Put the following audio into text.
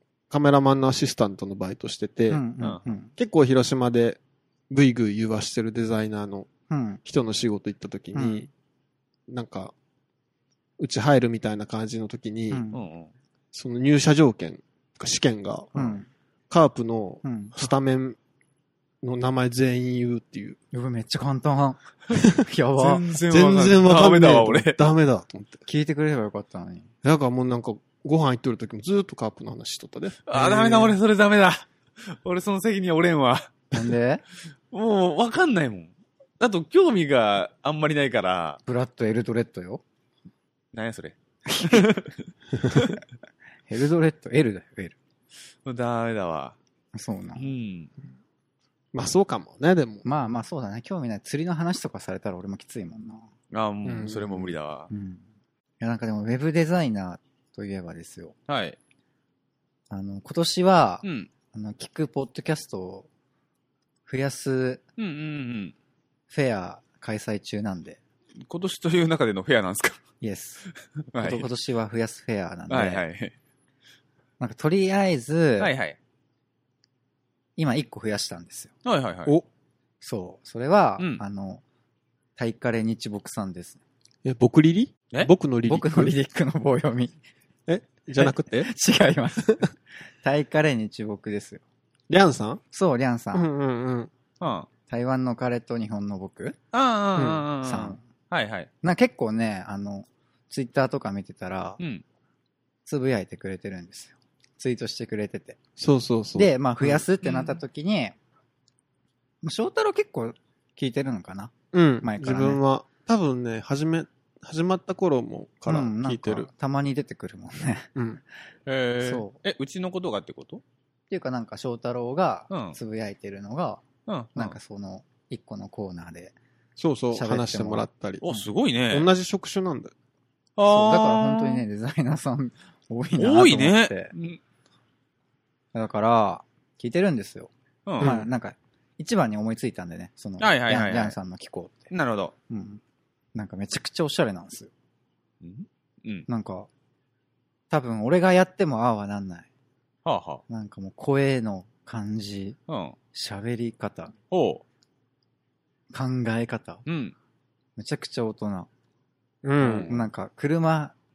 カメラマンのアシスタントのバイトしてて、うん。うん。うん。結構広島でぐいぐい言わしてるデザイナーのうん。人の仕事行った時に、なんか、うち入るみたいな感じの時に、う。うんんその入社条件、試験が、うん。カープのうん。スタメンの名前全員言うっていう。うわめっちゃ簡単。やうば。ん。全全然わかんない。ダメだわ、俺。ダメだ、と思って。聞いてくれればよかったのに。だからもうなんか、ご飯行っとる時もずっとカープの話しとったで。あ、ダメだ、俺、それダメだ。俺、その責任は俺んわ。なんでもう、わかんないもん。あと、興味があんまりないから、ブラッド・エルドレッドよ。なんやそれ。エルドレッド、エルだよ、エル。ダメだわ。そうなう。ん。まあそうかもね、でも。まあまあそうだね。興味ない。釣りの話とかされたら俺もきついもんな。あうもんう、それも無理だわう。ん。いやなんかでもウェブデザイナーといえばですよ。はい。あの、今年は、うん。あの、聞くポッドキャストを増やすうんうんうん。フェア開催中なんで、今年という中でのフェアなんですかイエス。はいこと今年 は増やすフェアなんで、はいはい。なんかとりあえず、はいはい。今1個増やしたんですよ。はいはいはい。おそう。それは、うんあの、タイカレ日木さんです。え、僕リリえ僕のリリ僕のリリックの棒読み。 じゃなくて 違います。タイカレ日木ですよ。リャンさんそう、リャンさ。うんんうんうん。うん。あ台湾の彼と日本の僕あ、ああ、さあん。あ。はいはい。な結構ね、あの、ツイッターとか見てたらう、ん。つぶやいてくれてるんですよ。ツイートしてくれてて。そうそうそう。、で、まあ、増やすってなった時に、まあ翔太郎結構聞いてるのかなうん。前から自ね分は、多分ね、始め、始まった頃もからうんなん聞いてる。たまに出てくるもん ね。っうん。えそそうう。え、うちのことがってことていうか、なんか翔太郎がうんつぶやいてるのが、うん。なんか、その、一個のコーナーで。そうそう、喋っても話してもらったり。お、すごいね。同じ職種なんだよ。そうあーだから本当にね、、デザイナーさん多いなと思っ多て。いね。うんだから、聞いてるんですよ。うん。まあ、なんか、一番に思いついたんでね、その、はいはいはいはいリャンリャンさんの聞こうって。なるほど。うん。なんかめちゃくちゃおしゃれなんですよ。うんうん。なんか、多分俺がやってもああはなんない。はあはなんかもう声の感じ、あ。うん。喋り方、おう。考え方、うん。めちゃくちゃ大人。うんなんか車